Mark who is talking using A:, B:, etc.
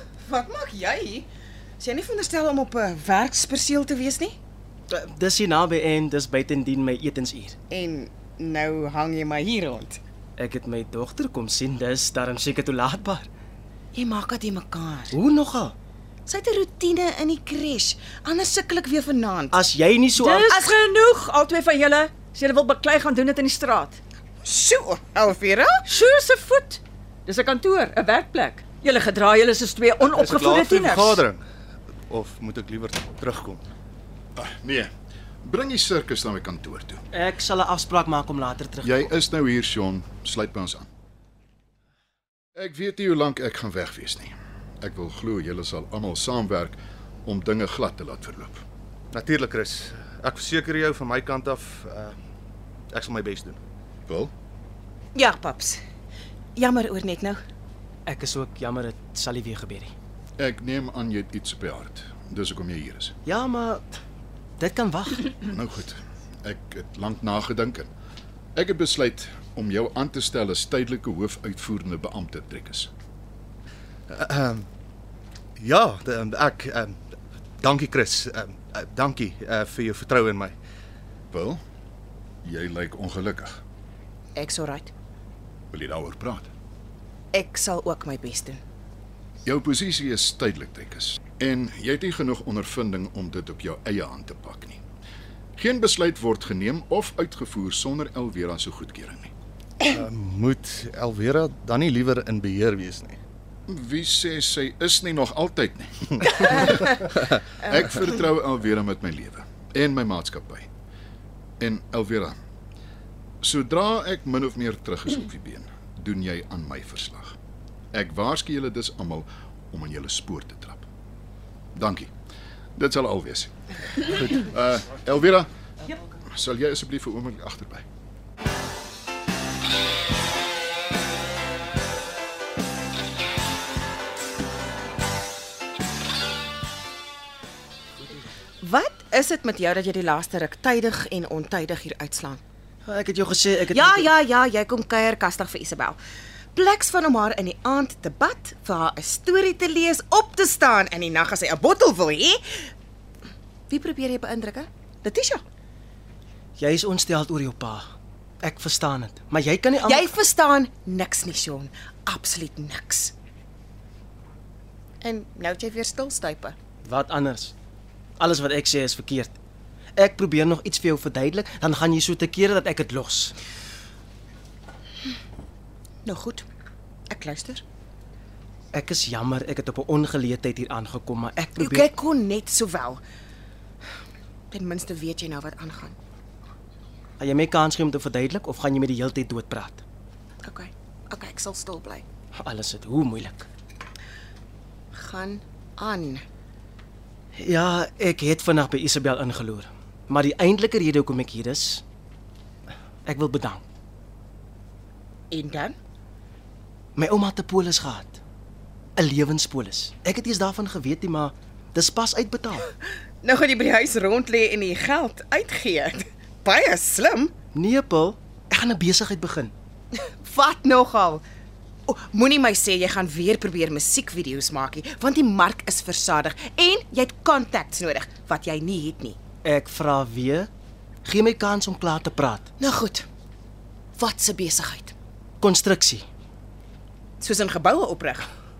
A: Wat maak jy? Is jy nie veronderstel om op 'n werksperseel te wees nie?
B: Uh, Dis hier naby en dis buitendien my etensuur.
A: En nou hang jy maar hier rond.
B: Ek het my dogter kom sien, dis daarom seker toelaatbaar.
A: Jy maak dit mekaar.
B: Hoe nogal?
A: Sy het 'n roetine in die crash. Anders sukkel ek weer vanaand.
B: As jy nie so
C: Dis As... genoeg albei van julle. As julle wil beklei gaan doen dit in die straat.
A: So, Elvira?
C: Sjoe se voet. Dis 'n kantoor, 'n werkplek. Julle gedra julle soos twee onopgevoede tieners.
D: vergadering of moet ek liewer terugkom?
E: Ah, nee. Bring die sirkus na my kantoor toe.
B: ek sal 'n afspraak maak om later terug.
E: Jy is nou hier, Sean. Sluit by ons aan. Ek weet nie hoe lank ek gaan weg wees nie. Ek wil glo julle sal almal saamwerk om dinge glad te laat verloop.
D: Natuurlik, Chris. Ek verseker jou van my kant af, uh, ek sal my bes doen.
E: Wel,
A: Ja, paps. Jammer oor net nou.
B: Ek is ook jammer dit sal nie weer gebeur nie.
E: ek neem aan jy het iets op die hart. Dis hoekom jy hier is.
B: Ja, maar dit kan wag.
E: Nou goed. Ek het lank nagedink en ek het besluit om jou aan te stel as tydelike hoofuitvoerende beampte trekkers.
D: Ja, d- ehm, ek ehm, dankie Chris. ehm, eh, Dankie uh, vir jou vertroue in my.
E: Wel, jy lyk ongelukkig.
A: Ek's alright.
E: Wil jy daaroor praat?
A: Ek sal ook my bes doen.
E: Jou posisie is tydelik trekkers en jy het nie genoeg ondervinding om dit op jou eie hand te pak nie. Geen besluit word geneem of uitgevoer sonder Elvera se goedkeuring nie.
D: Eh, Moet Elvera dan nie liewer in beheer wees nie?
E: Wie sê sy is nie nog altyd nie. ek vertrou Elvera met my lewe en my maatskappy. En Elvera, sodra ek min of meer terug is op die been, doen jy aan my verslag. Ek waarsku julle dus almal om in julle spoor te trap. Dankie. Dit sal al wees. Goed. Uh Elvera, sal jy asseblief vir oomlik agterby?
A: Wat is dit met jou dat jy die laaste ruk tydig en ontydig hier uitslaan?
B: Ah, Ek het jou gesê ek het
A: Ja, ja, ja, jy kom kuier kastig vir Isabel. Pleks van om haar in die aand te bad, vir haar 'n storie te lees, op te staan in die nag as sy 'n bottel wil hê. Wie probeer jy beïndruk? hè? Letitia,
B: Jy is ontsteld oor jou pa. Ek verstaan dit, maar jy kan nie aan-
A: jy verstaan niks nie, Sean. Absoluut niks. En nou het jy weer stilstype.
B: wat anders. Alles wat ek sê is verkeerd. Ek probeer nog iets vir jou verduidelik, dan gaan jy so te kere dat ek dit los.
A: Nou goed. Ek luister.
B: Ek is jammer ek het op 'n ongeleentheid hier aangekom, maar ek probeer
A: Jy kon net sowel. Ten minste weet jy nou wat aangaan.
B: Gaan jy my kans gee om te verduidelik of gaan jy met die heeltyd dood praat?
A: OK. OK, ek sal stil bly.
B: Alles is hoe moeilik.
A: Gaan aan.
B: Ja, ek het vandag by Isabel ingeloer, maar die eintlike rede hoekom ek hier is, ek wil bedank.
A: En dan?
B: My ouma het 'n polis gehad. 'n Lewenspolis. Ek het eers daarvan geweet nie, maar dis pas uitbetaal.
A: Nou gaan jy by die huis rond lê en die geld uitgee. Baie slim.
B: Nee, Paul, ek gaan 'n besigheid begin.
A: Vat nogal. O, Moenie my sê jy gaan weer probeer musiekvideo's maak nie, want die mark is versadig en jy het contacts nodig wat jy nie het nie.
B: Ek vra weer, gee my kans om klaar te praat.
A: Nou goed. Wat se besigheid?
B: Konstruksie.
A: Soos 'n geboue oprig.